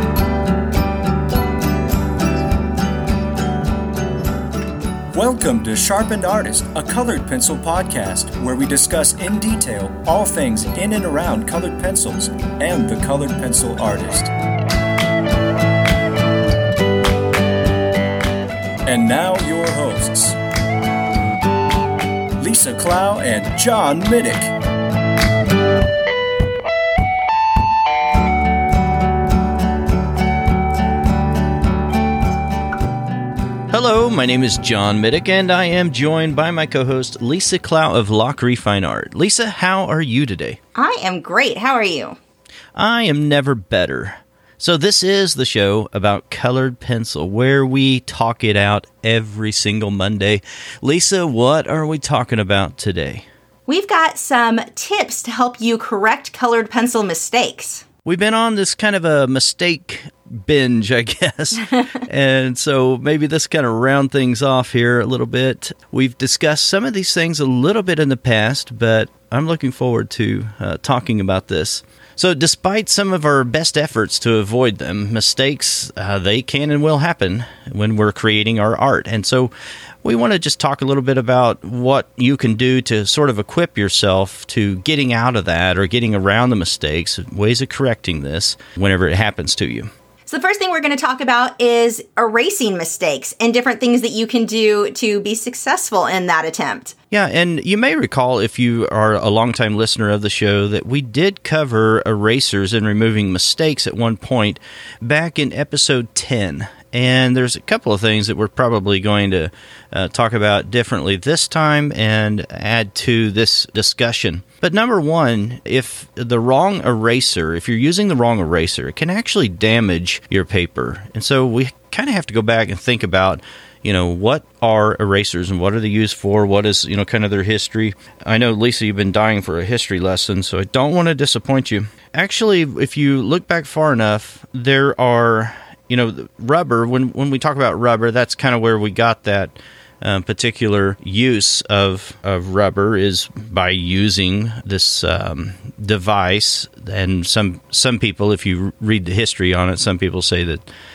Welcome to Sharpened Artist, a colored pencil podcast where we discuss in detail all things in and around colored pencils and the colored pencil artist. And now, your hosts Lisa Clough and John Middick. Hello, my name is John Middick, and I am joined by my co host, Lisa Clough of Lachri Fine Art. Lisa, how are you today? I am great. How are you? I am never better. So, this is the show about colored pencil where we talk it out every single Monday. Lisa, what are we talking about today? We've got some tips to help you correct colored pencil mistakes. We've been on this kind of a mistake binge, I guess. and so maybe this kind of round things off here a little bit. We've discussed some of these things a little bit in the past, but I'm looking forward to uh, talking about this. So, despite some of our best efforts to avoid them, mistakes uh, they can and will happen when we're creating our art. And so, we want to just talk a little bit about what you can do to sort of equip yourself to getting out of that or getting around the mistakes, ways of correcting this whenever it happens to you. So, the first thing we're going to talk about is erasing mistakes and different things that you can do to be successful in that attempt. Yeah, and you may recall if you are a longtime listener of the show that we did cover erasers and removing mistakes at one point back in episode 10. And there's a couple of things that we're probably going to uh, talk about differently this time and add to this discussion. But number one, if the wrong eraser, if you're using the wrong eraser, it can actually damage your paper. And so we kind of have to go back and think about you know what are erasers and what are they used for what is you know kind of their history i know lisa you've been dying for a history lesson so i don't want to disappoint you actually if you look back far enough there are you know, rubber, when, when we talk about rubber, that's kind of where we got that um, particular use of, of rubber is by using this um, device. And some, some people, if you read the history on it, some people say that